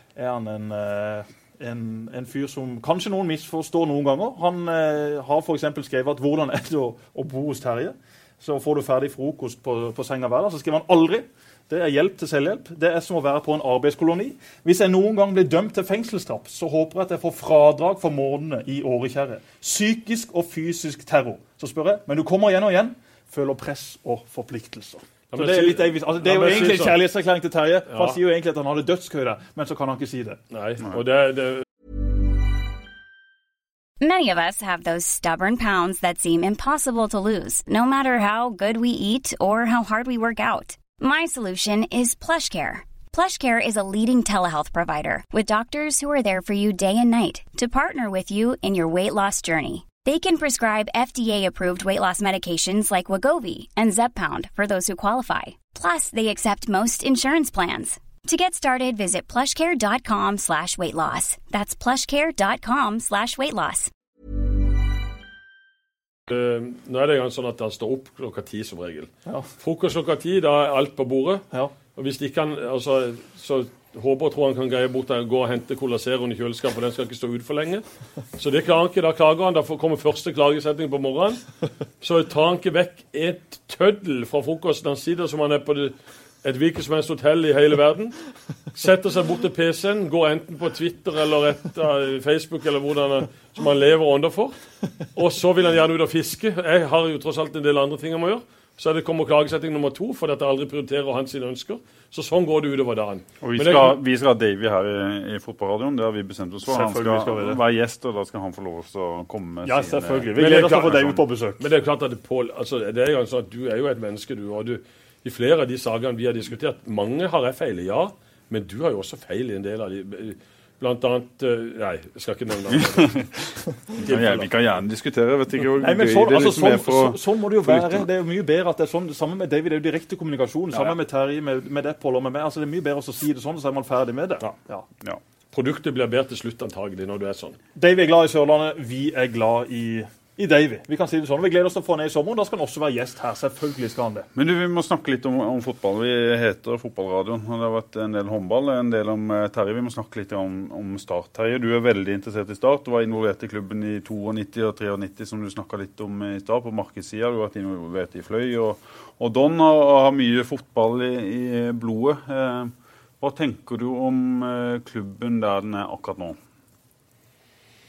er han en en, en fyr som kanskje noen misforstår noen ganger. Han har f.eks. skrevet at 'hvordan er det å, å bo hos Terje'? Så får du ferdig frokost på, på senga hver dag. Så skriver han aldri. Det er hjelp til selvhjelp. Det er som å være på en arbeidskoloni. Hvis jeg noen gang blir dømt til fengselsstraff, så håper jeg at jeg får fradrag for månedene i Årekjerre. Psykisk og fysisk terror. Så spør jeg, men du kommer igjen og igjen. Føler press og forpliktelser. Ja, det er, litt, altså, det er jo egentlig en sånn. kjærlighetserklæring til Terje. for Han sier jo egentlig at han hadde dødskø der, men så kan han ikke si det. Nei, og det, det, Many of us have those stubborn pounds that seem impossible to lose, no matter how good we eat or how hard we work out. My solution is PlushCare. PlushCare is a leading telehealth provider with doctors who are there for you day and night to partner with you in your weight loss journey. They can prescribe FDA-approved weight loss medications like Wagovi and Zepbound for those who qualify. Plus, they accept most insurance plans. To get started, visit plushcare.com slash weight loss. That's plushcare.com slash weight loss. Uh, nå er det jo sånn at han står opp klokka ti som regel. Ja. Frokost klokka ti, da er alt på bordet. Ja. Og hvis ikke han, altså, så håper og tror han kan greie bort å gå og hente Cola Zeroen i kjøleskapet, for den skal ikke stå ute for lenge. Så det klarer han ikke. Da klager han. Da kommer første klagesetning på morgenen. Så tar han ikke vekk et tøddel fra frokosten. Han sitter som han er på det et hvilket som helst hotell i hele verden. Setter seg bort til PC-en, går enten på Twitter eller et, uh, Facebook eller hvordan som han lever under for. Og så vil han gjerne ut og fiske. Jeg har jo tross alt en del andre ting jeg må gjøre. Så det kommer klagesetting nummer to fordi dette jeg aldri prioriterer hans ønsker. Så sånn går det utover dagen. Og vi Men det- skal, vi skal ha Davy her i, i fotballradioen. Det har vi bestemt oss for. Han skal, skal vi være gjest, og da skal han få lov til å komme med Ja, sine- selvfølgelig. Vi Men det er gleder oss til å få Davy på besøk. Men det er klart at det, Pål, altså, det er jo sånn at du er jo et menneske, du. Og du, i flere av de sakene vi har diskutert Mange har jeg feil i, ja. Men du har jo også feil i en del av de. Blant annet eh, Nei, jeg skal ikke nevne det. Vi kan, gjerne- vi kan gjerne diskutere. Jeg vet ikke hvor Nei, men gøy sånn, det altså, liksom er sånn, for så, sånn må det jo være. Det er jo mye bedre at det er sånn. Sammen med David det er jo direkte kommunikasjon. Ja, Sammen ja. med Terje, med, med deg, Pål, og med meg. Altså, det er mye bedre å si det sånn, så er man ferdig med det. Ja. ja. Produktet blir bedre til slutt, antagelig, når du er sånn. David er glad i Sørlandet. Vi er glad i, i Davy. Vi kan si det sånn. Vi gleder oss til å få ned i sommeren. Da skal han også være gjest her. Selvfølgelig skal han det. Men du, vi må snakke litt om, om fotball. Vi heter Fotballradioen. Det har vært en del håndball, en del om eh, Terje. Vi må snakke litt om, om Start. Terje, du er veldig interessert i Start. Du var involvert i klubben i 92 og 93, som du snakka litt om i stad, på markedssida. Du har vært involvert i Fløy og, og Don, og, har mye fotball i, i blodet. Eh, hva tenker du om eh, klubben der den er akkurat nå?